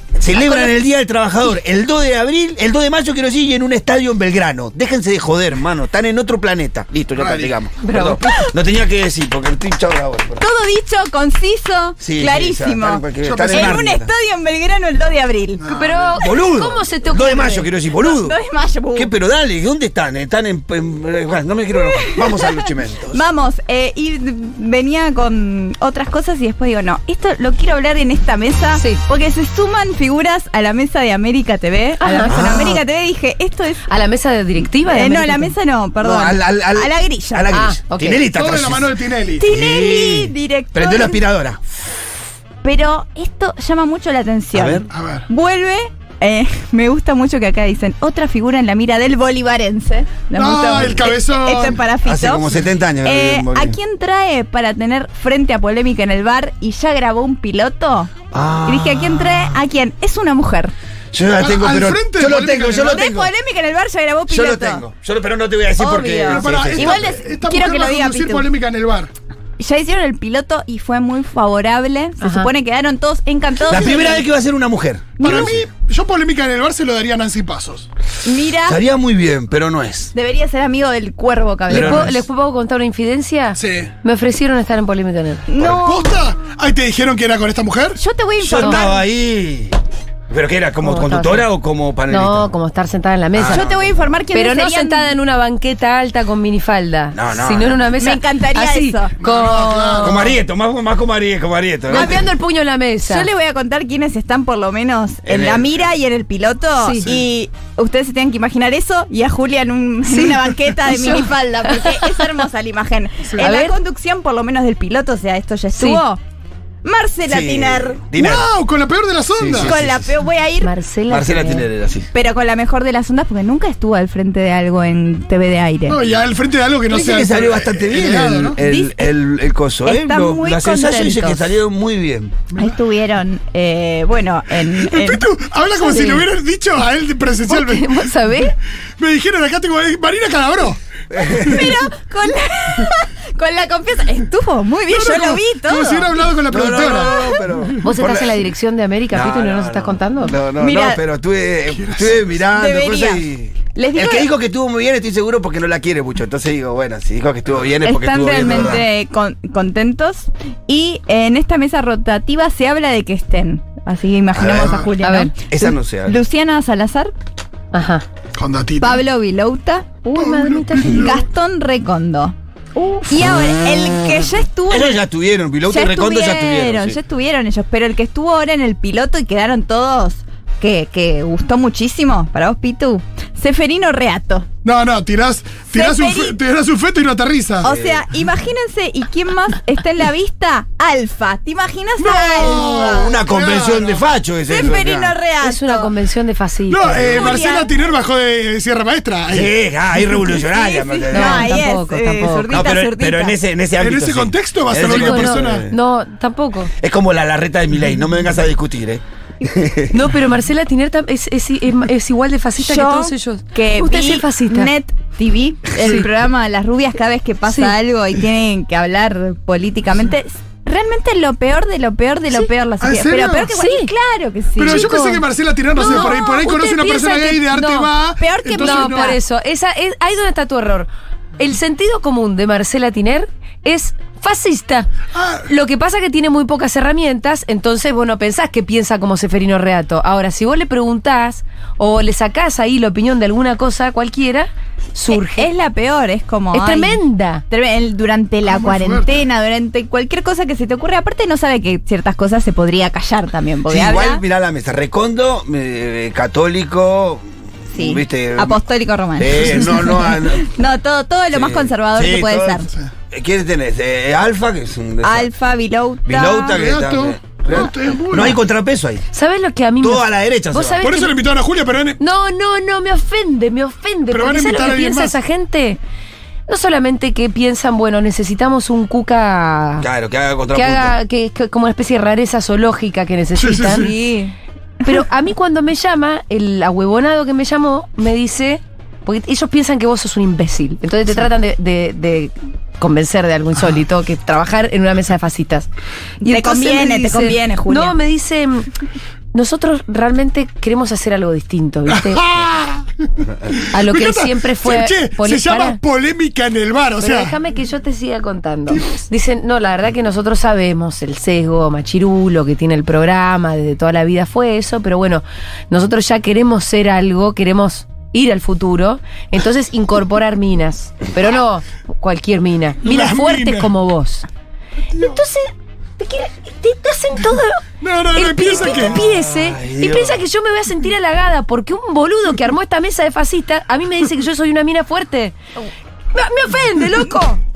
Celebran el Día del Trabajador el 2 de abril, el 2 de mayo, quiero decir, y en un estadio en Belgrano. Déjense de joder, mano. Están en otro planeta. Listo, ya está, Rari. digamos. Bravo. Perdón. Lo tenía que decir, porque el hinchado la bola. por- Todo dicho, conciso, Sí, sí, ya, están clarísimo. en cualquier- Yo están pensé- en en un Narnia. estadio en Belgrano el 2 de abril. Pero, Boludo. ¿cómo se te 2 ocurre? de mayo, quiero decir, boludo. 2 de mayo. ¿Qué? Pero dale, ¿dónde están? Están en. en- eh, bueno, no me quiero enojar. Vamos a los chimentos. Vamos, eh, y venía con otras cosas y después digo, no, esto lo quiero hablar en esta mesa Sí. porque se suman figuras a la mesa de América TV. A la Ajá. mesa de Ah. América TV dije, esto es... ¿A la mesa de directiva? de Eh, no, América? la mesa no, perdón. No, al- al- al- a la grilla. A la Ah, grilla. ok. Tinelli está Todo en atrás. la mano de Tinelli. Tinelli, Sí. director. Prendió la aspiradora. Pero esto llama mucho la atención. A ver. A ver. Vuelve... eh, me gusta mucho que acá dicen otra figura en la mira del bolivarense. Me Ah, gusta mucho. el cabezón. Esto es para Hace Fito. como 70 años. que Eh, vivo en ¿A Bolivia. quién trae para tener frente a polémica en el bar y ya grabó un piloto? Ah. Y dije, ¿a quién trae? ¿A quién? Es una mujer. Yo la tengo, Al pero. frente Yo de lo Bolivia, tengo, yo ¿no? lo de tengo. polémica en el bar ya grabó Yo piloto. lo tengo. Yo lo- pero no te voy a decir Obvio. por qué. Pero Sí, Pará, sí, esta- sí. Igual les- esta quiero mujer que va lo a diga, conducir Pitu. polémica en el bar. Ya hicieron el piloto y fue muy favorable. Se Ajá. supone quedaron todos encantados. La primera vez que va a ser una mujer. Para mí, yo polémica en el bar se lo daría a Nancy Pasos. Mira, Estaría muy bien, pero no es. debería ser amigo del cuervo ¿Le Pero cabello. puedo, no es- ¿Les puedo contar una infidencia? Sí. Me ofrecieron estar en Polémica Nerd. No, ¿Posta? Ahí te dijeron que era con esta mujer. yo te voy a Yo informar. estaba ahí. ¿Pero qué era? ¿Como ¿Cómo conductora estás? o como panelista? No, como estar sentada en la mesa. Ah, Yo te voy a informar quién Pero no sentada en una banqueta alta con minifalda. No, no, Sino en no. una mesa. Me encantaría así, eso. Con, Ah, Como Arieto, más, más como Arieto, como Arieto. ¿no? golpeando el puño en la mesa. Yo le voy a contar quiénes están por lo menos en, En la el- mira y en el piloto. Sí. Y ustedes se tienen que imaginar eso y a Julia en, un- en una banqueta de Yo- minifalda, porque es hermosa la imagen. A En la ver. conducción, por lo menos del piloto, o sea, esto ya Sí. estuvo. Marcela Sí, Tiner. Tiner. ¡Wow! Con la peor de las ondas. sí, Con sí, la sí, peor voy a ir, Marcela. Marcela Tinelli. Tiner era así. pero con la mejor de las ondas, porque nunca estuvo al frente de algo en TV de aire. No, y al frente de algo que no Dice sea. que el- salió bastante el bien helado, el, ¿no? el, el- el coso, ¿eh? Están Lo- muy Las ensayos dice que contentos. salieron muy bien. Ahí estuvieron, eh, bueno, en. en- Pitu, habla como si le hubieran dicho a él ¿Vos presencialmente. qué- ¿Vos sabés? Me dijeron acá tengo eh, Marina Calabró. pero con la, con la confianza. Estuvo muy bien, yo No, no, lo como- vi todo. Como si hubiera hablado con la No, no, no, productora. no, pero- ¿Vos por estás en la dirección de América, Pitu, y no, nos estás contando? No, no, Mira- no, pero estuve, estuve mirando Debería. cosas y. Les digo- el que dijo que estuvo muy bien, estoy seguro porque no la quiere mucho. Entonces digo, bueno, si dijo que estuvo bien es porque Están estuvo bien. ¿verdad? realmente con- contentos y en esta mesa rotativa se habla de que estén. Así que imaginemos a, Ah, Julia. a ¿no? ver. Esa no se habla. Luciana Salazar, Ajá. Con datita. Pablo Vilouta, Uy, mamita. Gastón Recondo. Y ahora, el que ya estuvo. Ellos Ah. ya estuvieron, Piloto y Recondo ya estuvieron. sí. ya estuvieron ellos, pero el que estuvo ahora en el piloto y quedaron todos que, que gustó muchísimo para vos, Pitu. Seferino Reato. No, no, tirás, tirás, un, Seferi- fe- tirás un feto y no aterriza. Oh, O sea, imagínense, ¿y quién más está en la vista? Alfa. ¿Te imaginas a Alfa? No, Una convención Claro. de facho es eso. Semperino claro. Reato. Es una convención de facilidad. No, eh, Julia. Marcela Tiner bajó de Sierra Maestra. Eh, Sí, ah, ahí revolucionaria. Sí, sí, más sí. allá. No, ahí es, tampoco, eh, tampoco. zurdita, No, pero, zurdita. pero en ese, en ese ámbito. ese sí. contexto va a En ser la ese única contexto, persona. eh. No, tampoco. Es como la larreta de Milei, no me vengas a discutir, ¿eh? No, pero Marcela Tiner tam- es, es, es- es igual de fascista Yo que todos ellos. que Usted vi es el fascista. Net TV, el programa de Las Rubias, cada vez que pasa Sí. algo y tienen que hablar políticamente, es realmente lo peor de lo peor de lo Sí. peor la ¿Ah, en sociedad. Pero serio? peor que Sí. claro que sí. Pero yo Chicos. pensé que Marcela Tiner, no, sé, No, por ahí, por ahí usted conoce una piensa persona que- gay de arte no, va. peor que entonces no, no. por eso. Esa es, ahí donde está tu error. El sentido común de Marcela Tiner es fascista. Ah. Lo que pasa es que tiene muy pocas herramientas, entonces vos no pensás que piensa como Seferino Reato. Ahora, si vos le preguntás o le sacás ahí la opinión de alguna cosa cualquiera, surge. Es, es la peor, es como. Es ay, tremenda. treme- el- Durante la Es muy fuerte. cuarentena, durante cualquier cosa que se te ocurra. Aparte, no sabe que ciertas cosas se podría callar también. Porque Sí, habla- igual mirá la mesa, recondo, eh, católico, Sí. ¿viste? Apostólico romano. Eh, no, no, ah, no. No, todo, todo lo más Sí. conservador Sí, que puede todo- ser. Eh, ¿Quién tenés? Eh, Alfa, que es un desastre. Alfa, Vilouta. Vilouta, que está- Reato. Reato es bueno. No hay contrapeso ahí. ¿Sabés lo que a mí Todo a la derecha ¿Vos se va. sabés Por que- eso le invitaron a Julia, pero en- No, no, no, me ofende, me ofende. Pero van porque a ¿sabes invitar lo a que alguien piensa más. esa gente? No solamente que piensan, bueno, necesitamos un Ah. cuca Claro, que haga que contrapunto. haga que, que- como una especie de rareza zoológica que necesitan. Sí. Sí. Pero a mí cuando me llama, el ahuevonado que me llamó me dice, porque ellos piensan que vos sos un imbécil. Entonces te tratan de, de- de convencer de algo insólito, que trabajar en una mesa de facitas. Te entonces conviene, me te conviene, Julia. No, me dice, mm, nosotros realmente queremos hacer algo distinto, ¿viste? ¡Ah! A lo Me que encanta. siempre fue... Che, se poli- llama Pará. polémica en el bar, o Pero sea. déjame que yo te siga contando. Dicen, no, la verdad que nosotros sabemos el sesgo machirulo que tiene el programa, desde toda la vida fue eso, pero bueno, nosotros ya queremos ser algo, queremos ir al futuro, entonces incorporar minas, pero no cualquier mina, minas Las fuertes minas. como vos. Entonces, te, quiere- te- te hacen todo... No, no, no, El empieza pibe que. empiece Ay, y Dios. piensa que yo me voy a sentir halagada porque un boludo que armó esta mesa de fascista a mí me dice que yo soy una mina fuerte. Me, me ofende, loco.